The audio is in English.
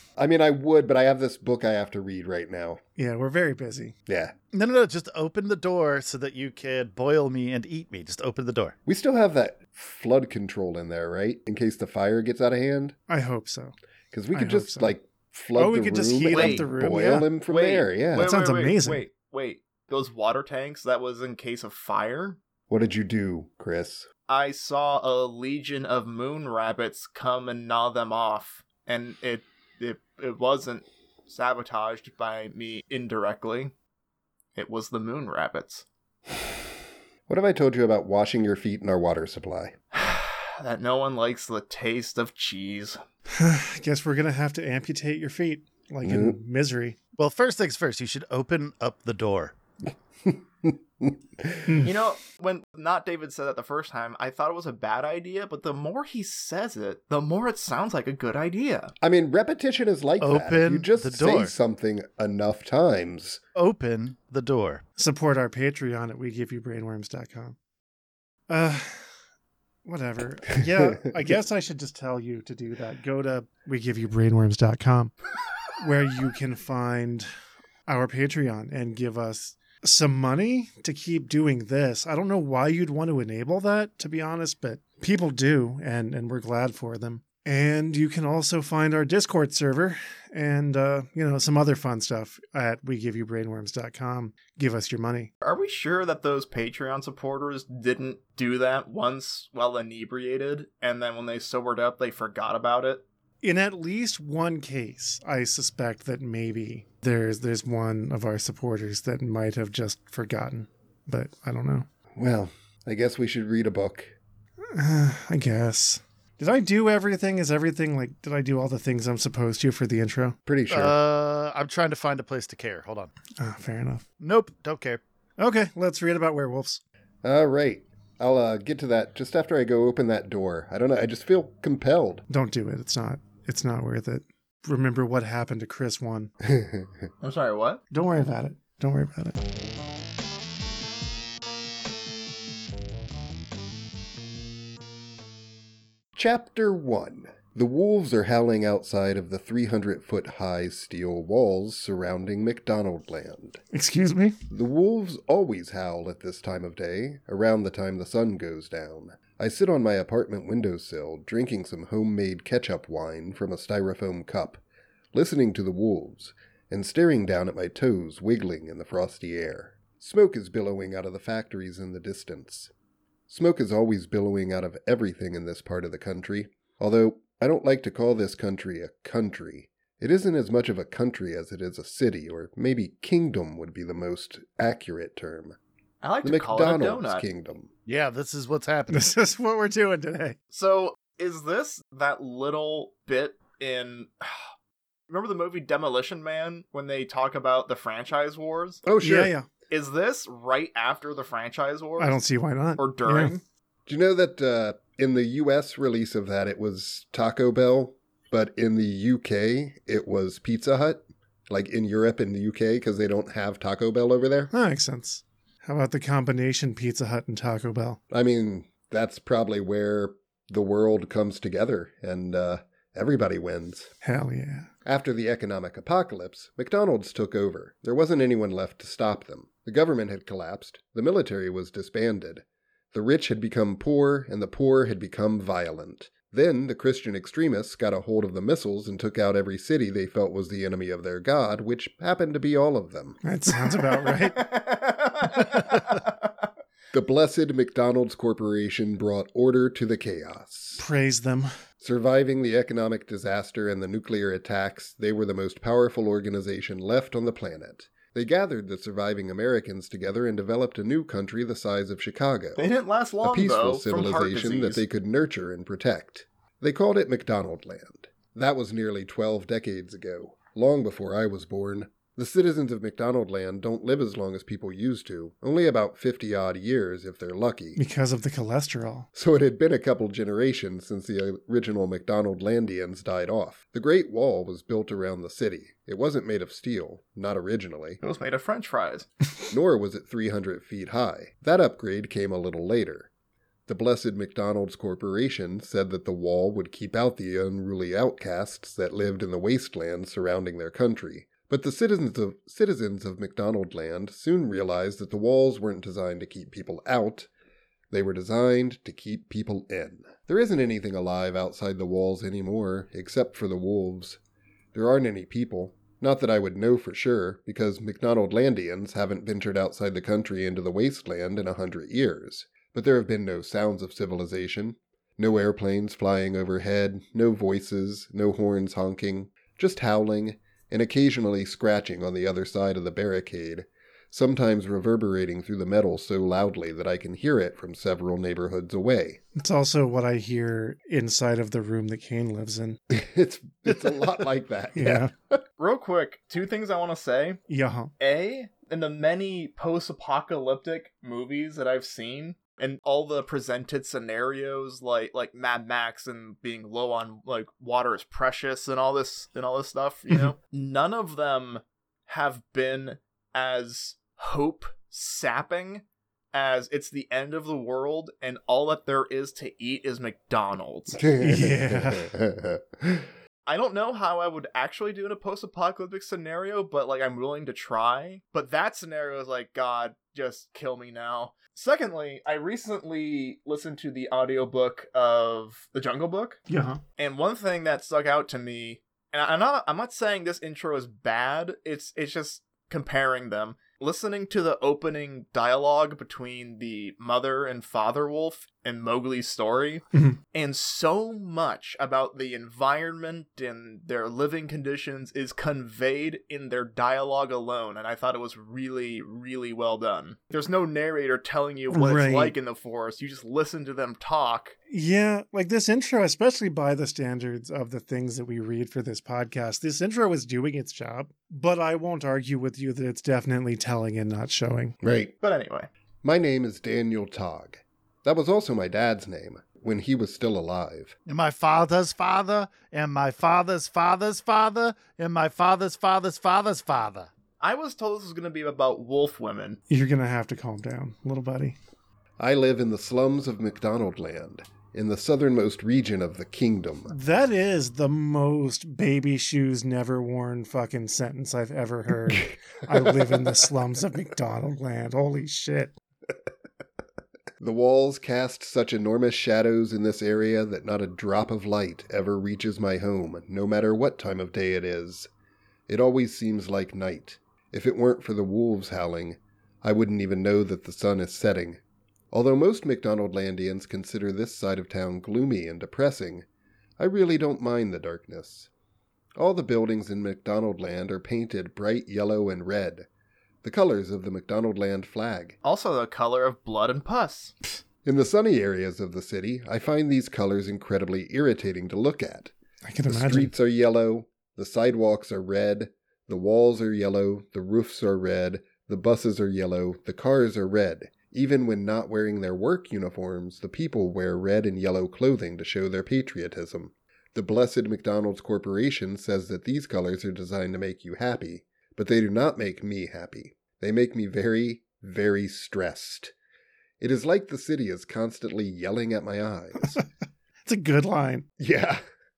I mean, I would, but I have this book I have to read right now. Yeah, we're very busy. Yeah. No, no, no. Just open the door so that you can boil me and eat me. Just open the door. We still have that flood control in there, right? In case the fire gets out of hand. I hope so. Because we could hope just so. like flood Oh, we the could room just heat up the room, boil yeah. him from Wait, there. Yeah. That sounds wait, amazing. Wait, wait. Those water tanks, that was in case of fire? What did you do, Chris? I saw a legion of moon rabbits come and gnaw them off, and it it it wasn't sabotaged by me indirectly. It was the moon rabbits. What have I told you about washing your feet in our water supply? that no one likes the taste of cheese. Guess we're gonna have to amputate your feet, like in mm-hmm. misery. Well, first things first, you should open up the door. You know, when not David said that the first time, I thought it was a bad idea, but the more he says it, the more it sounds like a good idea. I mean, repetition is like that. If you just the say something enough times. Open the door. Support our Patreon at WeGiveYouBrainworms.com. Uh, whatever. Yeah, I guess I should just tell you to do that. Go to WeGiveYouBrainworms.com, where you can find our Patreon and give us some money to keep doing this. I don't know why you'd want to enable that, to be honest, but people do, and and we're glad for them. And you can also find our Discord server and uh, you know some other fun stuff at WeGiveYouBrainworms.com. Give us your money. Are we sure that those Patreon supporters didn't do that once while inebriated, and then when they sobered up, they forgot about it? In at least one case, I suspect that maybe there's there's one of our supporters that might have just forgotten, but I don't know. Well, I guess we should read a book. I guess. Did I do everything? Is everything like? Did I do all the things I'm supposed to for the intro? Pretty sure. Uh, I'm trying to find a place to care. Hold on. Ah, fair enough. Nope, don't care. Okay, let's read about werewolves. All right. I'll uh, get to that just after I go open that door. I don't know. I just feel compelled. Don't do it. It's not. It's not worth it. Remember what happened to Chris one. I'm sorry, what? Don't worry about it. Don't worry about it. Chapter 1 The wolves are howling outside of the 300 foot high steel walls surrounding McDonald Land. Excuse me. The wolves always howl at this time of day, around the time the sun goes down. I sit on my apartment windowsill, drinking some homemade ketchup wine from a styrofoam cup, listening to the wolves, and staring down at my toes wiggling in the frosty air. Smoke is billowing out of the factories in the distance. Smoke is always billowing out of everything in this part of the country, although I don't like to call this country a country. It isn't as much of a country as it is a city, or maybe kingdom would be the most accurate term. I like The to call it a McDonald's donut. kingdom. Yeah, this is what's happening. This is what we're doing today. So, is this that little bit in. Remember the movie Demolition Man when they talk about the franchise wars? Oh, sure. Yeah, yeah. Is this right after the franchise wars? I don't see why not. Or during? Yeah. Do you know that uh, in the US release of that, it was Taco Bell, but in the UK, it was Pizza Hut? Like in Europe and the UK, because they don't have Taco Bell over there? That makes sense. How about the combination Pizza Hut and Taco Bell? I mean, that's probably where the world comes together and uh, everybody wins. Hell yeah. After the economic apocalypse, McDonald's took over. There wasn't anyone left to stop them. The government had collapsed, the military was disbanded. The rich had become poor, and the poor had become violent. Then the Christian extremists got a hold of the missiles and took out every city they felt was the enemy of their God, which happened to be all of them. That sounds about right. The blessed McDonald's Corporation brought order to the chaos. Praise them. Surviving the economic disaster and the nuclear attacks, they were the most powerful organization left on the planet. They gathered the surviving Americans together and developed a new country the size of Chicago. they didn't last long, a peaceful though, civilization that they could nurture and protect. They called it McDonald Land. That was nearly 12 decades ago, long before I was born. The citizens of McDonald Land don't live as long as people used to, only about 50 odd years if they're lucky. Because of the cholesterol. So it had been a couple generations since the original McDonald Landians died off. The Great Wall was built around the city. It wasn't made of steel, not originally, It was made of French fries. nor was it 300 feet high. That upgrade came a little later. The Blessed McDonald's Corporation said that the wall would keep out the unruly outcasts that lived in the wastelands surrounding their country. But the citizens of citizens of McDonald Land soon realized that the walls weren't designed to keep people out. They were designed to keep people in. There isn't anything alive outside the walls anymore, except for the wolves. There aren't any people. Not that I would know for sure, because McDonald Landians haven't ventured outside the country into the wasteland in a hundred years. But there have been no sounds of civilization. No airplanes flying overhead, no voices, no horns honking, just howling, and occasionally scratching on the other side of the barricade, sometimes reverberating through the metal so loudly that I can hear it from several neighborhoods away. It's also what I hear inside of the room that Kane lives in. it's it's a lot like that. Yeah. Real quick, two things I want to say. Yeah. A, in the many post apocalyptic movies that I've seen, and all the presented scenarios like like Mad Max and being low on like water is precious and all this and all this stuff, you know, none of them have been as hope sapping as it's the end of the world and all that there is to eat is McDonald's. Yeah. I don't know how I would actually do in a post apocalyptic scenario, but like I'm willing to try. But that scenario is like, God, just kill me now. Secondly, I recently listened to the audiobook of The Jungle Book, Yeah. and one thing that stuck out to me, and I'm not I'm not saying this intro is bad, it's it's just comparing them. Listening to the opening dialogue between the mother and father wolf in Mowgli's story, Mhm. and so much about the environment and their living conditions is conveyed in their dialogue alone, and I thought it was really, really well done. There's no narrator telling you what Right. it's like in the forest, you just listen to them talk. Yeah, like this intro, especially by the standards of the things that we read for this podcast, this intro is doing its job, but I won't argue with you that it's definitely telling and not showing. right. But anyway. My name is Daniel Togg. That was also my dad's name when he was still alive. And my father's father, and my father's father's father, and my father's father's father's father. I was told this was going to be about wolf women. You're going to have to calm down, little buddy. I live in the slums of McDonaldland, in the southernmost region of the kingdom. That is the most baby shoes never worn fucking sentence I've ever heard. I live in the slums of McDonaldland. Holy shit. The walls cast such enormous shadows in this area that not a drop of light ever reaches my home, no matter what time of day it is. It always seems like night. If it weren't for the wolves howling, I wouldn't even know that the sun is setting. Although most McDonald Landians consider this side of town gloomy and depressing, I really don't mind the darkness. All the buildings in McDonald Land are painted bright yellow and red, the colors of the McDonald Land flag. Also, the color of blood and pus. In the sunny areas of the city, I find these colors incredibly irritating to look at. I can The imagine. streets are yellow, the sidewalks are red, the walls are yellow, the roofs are red, the buses are yellow, the cars are red. Even when not wearing their work uniforms, the people wear red and yellow clothing to show their patriotism. The Blessed McDonald's Corporation says that these colors are designed to make you happy, but they do not make me happy. They make me very, very stressed. It is like the city is constantly yelling at my eyes. It's a good line. Yeah.